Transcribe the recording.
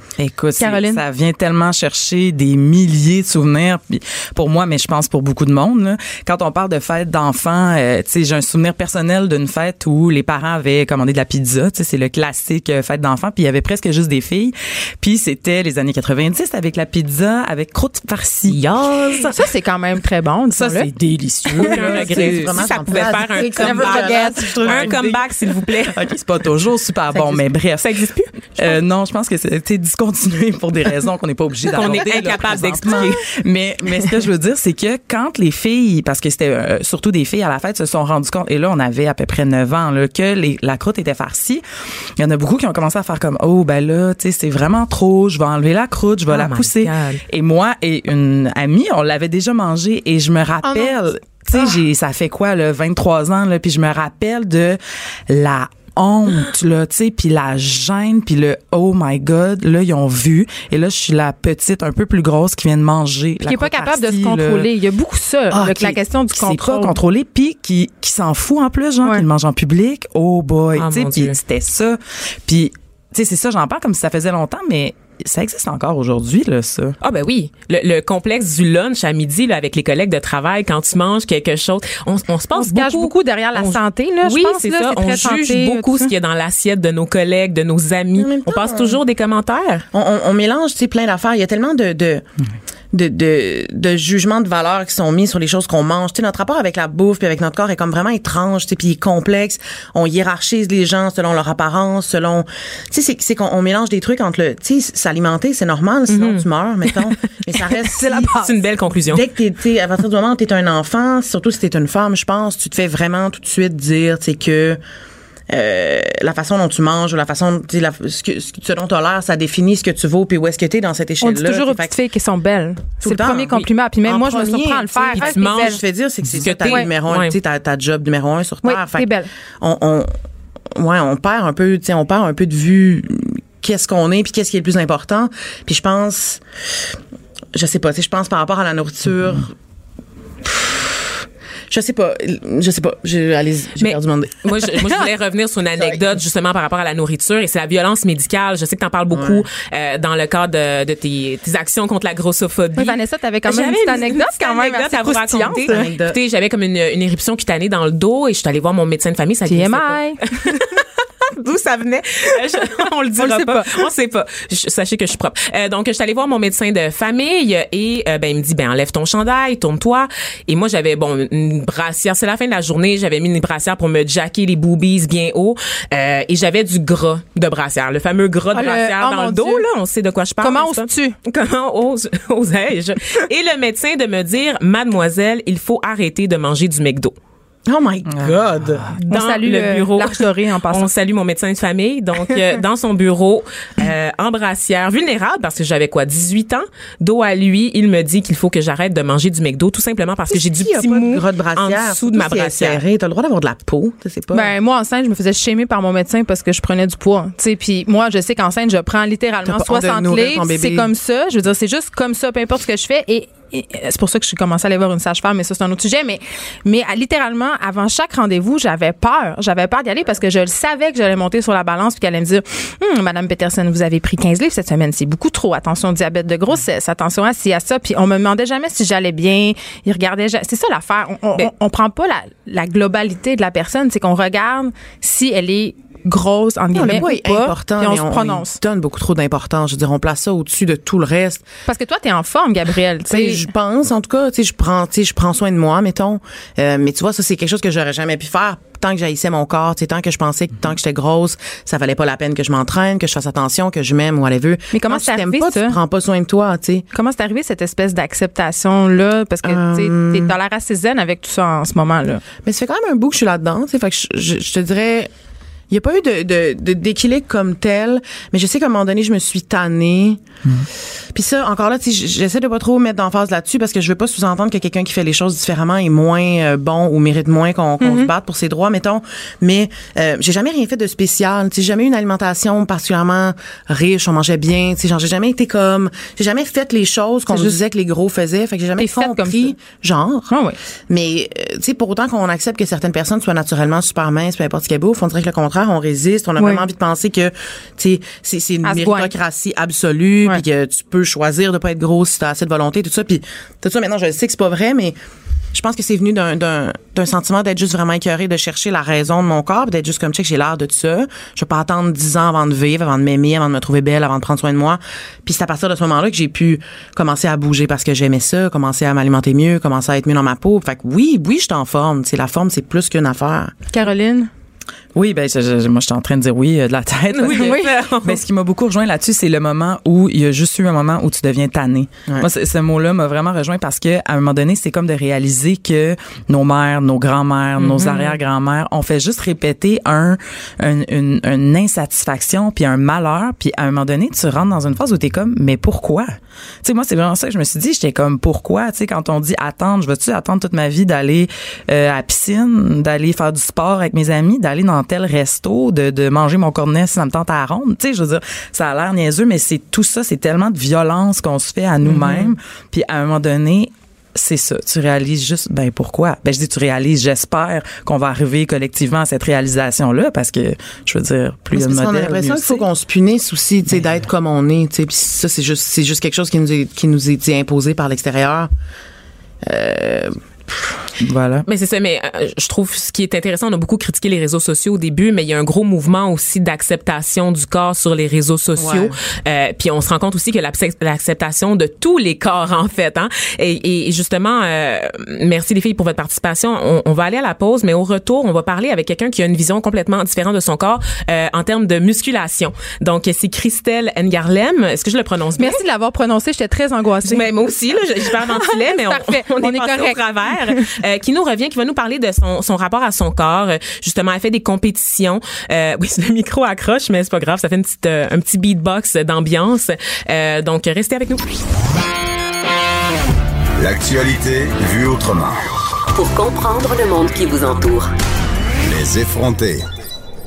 Écoute, Caroline? ça vient tellement chercher des milliers de souvenirs pour moi, mais je pense pour beaucoup de monde. là. Quand on parle de fête d'enfants, euh, tu sais, j'ai un souvenir personnel d'une fête où les parents avaient commandé de la pizza. Tu sais, c'est le classique euh, fête d'enfants. Puis il y avait presque juste des filles. Puis c'était les années 90 avec la pizza avec croûte farcie. Ça, c'est quand même très bon, Ça, c'est délicieux. Là. vraiment Si ça pouvait faire un comeback, s'il vous plaît. OK, c'est pas toujours super bon, mais bref. Ça existe plus? Euh, non, je pense que c'était discontinué pour des raisons qu'on n'est pas obligé Qu'on est incapable d'expliquer. Mais, mais ce que je veux dire, c'est que quand les filles, parce que c'était euh, surtout des filles à la fête, se sont rendues compte, et là, on avait à peu près 9 ans, là, que les, la croûte était farcie, il y en a beaucoup qui ont commencé à faire comme, oh, ben là, tu sais, c'est vraiment trop, je vais enlever la croûte, je vais Oh la pousser. God. Et moi et une amie, on l'avait déjà mangé et je me rappelle, tu sais, j'ai, ça fait quoi, là, 23 ans, là, puis je me rappelle de la honte là tu sais puis la gêne puis le oh my god là ils ont vu et là je suis la petite un peu plus grosse qui vient de manger qui est pas capable de se contrôler. Il y a beaucoup ça, ah, là, qui- la question du qui contrôle. Pas contrôlé, puis qui, qui s'en fout en plus, genre, Ouais. qui le mange en public. Oh boy, Ah, tu sais, puis c'était ça. Puis, tu sais, c'est ça, j'en parle comme si ça faisait longtemps, mais ça existe encore aujourd'hui, là, ça. Ah ben oui, le, le complexe du lunch à midi là, avec les collègues de travail quand tu manges quelque chose, on, on se On passe se cache beaucoup derrière la on- santé, là. oui, je pense, c'est là, ça. On très juge santé, beaucoup ce qu'il y a dans l'assiette de nos collègues, de nos amis. On passe toujours des commentaires. on, on- on mélange tu sais, plein d'affaires. Il y a tellement de, de, de, de, de jugements de valeur qui sont mis sur les choses qu'on mange. Tu sais, notre rapport avec la bouffe puis avec notre corps est comme vraiment étrange, tu sais, puis complexe. On hiérarchise les gens selon leur apparence, selon... Tu sais, c'est- qu'on on mélange des trucs entre le... Tu sais, s'alimenter, c'est normal, sinon tu meurs, mettons. Mais ça reste... C'est la si- une belle conclusion. Dès que t'es, à partir du moment où t'es un enfant, surtout si t'es une femme, je pense, tu te fais vraiment tout de suite dire, tu sais, que euh, la façon dont tu manges ou la façon, tu la- ce, que, ce dont t'as l'air, ça définit ce que tu vaux puis où est-ce que t'es dans cette On échelle-là. dit toujours aux petites filles qu'elles sont belles. C'est le temps, premier oui. compliment. Puis même En moi, je me surprends à le tu faire. puis tu manges, je vais dire, c'est que c'est ta numéro un, tu ta, ta job numéro un sur Oui, terre. Que belle. On, on, ouais, on perd un peu, tu on perd un peu de vue qu'est-ce qu'on est puis qu'est-ce qui est le plus important. Puis je pense, je sais pas, tu je pense par rapport à la nourriture. Je sais pas, je sais pas. J'ai, allez, j'ai Mais- perdu mon moi, je, moi, je voulais revenir sur une anecdote justement par rapport à la nourriture et c'est la violence médicale. Je sais que tu en parles beaucoup euh, dans le cadre de, de tes, tes actions contre la grossophobie. Oui, Vanessa, t'avais quand même une petite anecdote quand même anecdote assez à vous croustillante. raconter. ça. Anecdote. Écoutez, j'avais comme une, une éruption cutanée dans le dos et je suis allée voir mon médecin de famille. Ça. TMI. D'où ça venait? Euh, on le dira On le sait pas. On sait pas. Je- sachez que je suis propre. Euh, donc, je suis allée voir mon médecin de famille et euh, ben il me dit ben enlève ton chandail, tourne-toi. Et moi j'avais bon une brassière. C'est la fin de la journée. J'avais mis une brassière pour me jacker les boobies bien haut euh, et j'avais du gras de brassière, le fameux gras de le- brassière oh, dans le dos Dieu. là. On sait de quoi je parle. Comment oses-tu? Comment ose, osais-je? Et le médecin de me dire, mademoiselle, il faut arrêter de manger du McDo. Oh my God. On Dans salue le bureau. dorée en passant. On salue mon médecin de famille. Donc, euh, dans son bureau, euh, en brassière, vulnérable parce que j'avais quoi, 18 ans, dos à lui, il me dit qu'il faut que j'arrête de manger du McDo tout simplement parce que j'ai du petit mou de brassière, en dessous de ma brassière. T'as le droit d'avoir de la peau, c'est pas. Ben moi enceinte, je me faisais shamer par mon médecin parce que je prenais du poids. Tu sais, puis moi je sais qu'enceinte, je prends littéralement T'as pas honte de 60 nourrir ton livres, c'est comme ça. Je veux dire, c'est juste comme ça, peu importe ce que je fais et c'est pour ça que je suis commencé à aller voir une sage-femme, mais ça, c'est un autre sujet. Mais, mais à- littéralement, avant chaque rendez-vous, j'avais peur. J'avais peur d'y aller parce que je le savais que j'allais monter sur la balance puis qu'elle allait me dire Hum, Madame Peterson, vous avez pris 15 livres cette semaine. C'est beaucoup trop. Attention au diabète de grossesse. Attention à ci, à ça. Puis on me demandait jamais si j'allais bien. Il regardait. ja- C'est ça l'affaire. On, on, Ben- on, on prend pas la, la globalité de la personne. C'est qu'on regarde si elle est grosse, en guillemets, le est pas, important, on mais se on, prononce. y donne beaucoup trop d'importance. Je veux dire, on place ça au-dessus de tout le reste. Parce que toi, t'es en forme, Gabrielle. tu Tu je pense, en tout cas, tu sais, je prends, tu je prends soin de moi, mettons. Euh, mais tu vois, ça, c'est quelque chose que j'aurais jamais pu faire tant que j'haïssais mon corps, tu sais, tant que je pensais que tant que j'étais grosse, ça valait pas la peine que je m'entraîne, que je fasse attention, que je m'aime ou whatever. Mais comment c'est tu arrivé, pas, ça? tu prends pas soin de toi, tu sais. Comment c'est arrivé cette espèce d'acceptation-là? Parce que tu Euh. t'es- t'as l'air assez zen avec tout ça en ce moment-là. Mais ça fait quand même un bout que je suis là-dedans, tu sais. Fait que je, je- je te dirais, Il n'y a pas eu de, de, de- d'équilibre comme tel, mais je sais qu'à un moment donné, je me suis tannée. Puis ça, encore là, tu sais, j'essaie de pas trop mettre d'emphase là-dessus parce que je veux pas sous-entendre que quelqu'un qui fait les choses différemment est moins euh, bon ou mérite moins qu'on, qu'on se batte pour ses droits, mettons. Mais euh, j'ai jamais rien fait de spécial. Tu sais, j'ai jamais eu une alimentation particulièrement riche. On mangeait bien. Tu sais, genre, j'ai jamais été comme, j'ai jamais fait les choses qu'on disait que les gros faisaient. Fait que j'ai jamais compris, genre. Ah oui. Mais euh, tu sais, pour autant qu'on accepte que certaines personnes soient naturellement super minces, peu importe ce qu'elles bouffent, on dirait que le contraire, on résiste. On a Oui. vraiment envie de penser que tu c'est c'est une méritocratie absolue, puis que tu peux choisir de pas être grosse si t'as assez de volonté, tout ça. Puis tout ça, maintenant, je sais que c'est pas vrai, mais je pense que c'est venu d'un sentiment d'être juste vraiment écœuré, de chercher la raison de mon corps, d'être juste comme check, j'ai l'air de tout ça. Je vais pas attendre dix ans avant de vivre, avant de m'aimer, avant de me trouver belle, avant de prendre soin de moi. Puis c'est à partir de ce moment-là que j'ai pu commencer à bouger parce que j'aimais ça, commencer à m'alimenter mieux, commencer à être mieux dans ma peau. Fait que oui, oui, je suis en forme. C'est la forme, c'est plus qu'une affaire. Caroline? Oui, ben je- je- moi, je suis en train de dire oui euh, de la tête. Oui, oui. Ben, ce qui m'a beaucoup rejoint là-dessus, c'est le moment où il y a juste eu un moment où tu deviens tanné. Ouais. Moi, ce, mot-là m'a vraiment rejoint parce que à un moment donné, c'est comme de réaliser que nos mères, nos grands-mères, nos arrière-grands-mères ont fait juste répéter un, un- une, une insatisfaction puis un malheur, puis à un moment donné, tu rentres dans une phase où t'es comme, mais pourquoi? Tu sais, moi, c'est vraiment ça que je me suis dit. J'étais comme, pourquoi? Tu sais, quand on dit attendre, je veux-tu attendre toute ma vie d'aller euh, à la piscine, d'aller faire du sport avec mes amis, d'aller dans tel resto, de, de manger mon cornet si ça me tente à la ronde. Tu sais, je veux dire, ça a l'air niaiseux, mais c'est tout ça, c'est tellement de violence qu'on se fait à nous-mêmes. Puis à un moment donné, c'est ça. Tu réalises juste, ben pourquoi? Ben je dis, tu réalises, j'espère qu'on va arriver collectivement à cette réalisation-là parce que, je veux dire, plus il y a de Parce qu'on a modèles, l'impression qu'il faut qu'on se punisse aussi, tu sais, d'être comme on est, tu sais. Puis ça, c'est juste, c'est juste quelque chose qui nous est, qui nous est imposé par l'extérieur. Euh, Voilà. Mais c'est ça, mais euh, je trouve ce qui est intéressant, on a beaucoup critiqué les réseaux sociaux au début, mais il y a un gros mouvement aussi d'acceptation du corps sur les réseaux sociaux. Euh, puis on se rend compte aussi que l'accept- l'acceptation de tous les corps en fait. Hein? Et, et justement, euh, merci les filles pour votre participation. On, on va aller à la pause, mais au retour, on va parler avec quelqu'un qui a une vision complètement différente de son corps euh, en termes de musculation. Donc c'est Christelle Ngarlem. Est-ce que je le prononce bien? Merci de l'avoir prononcé. J'étais très angoissée. Mais moi aussi, là, je, je ventilais, mais on, Parfait. on, On est, est passé correct. au travers. Euh, qui nous revient, qui va nous parler de son, son rapport à son corps. Justement, elle fait des compétitions. Euh, oui, le micro accroche, mais c'est pas grave. Ça fait une petite, euh, un petit beatbox d'ambiance. Euh, donc, restez avec nous. L'actualité vue autrement. Pour comprendre le monde qui vous entoure. Les effrontés.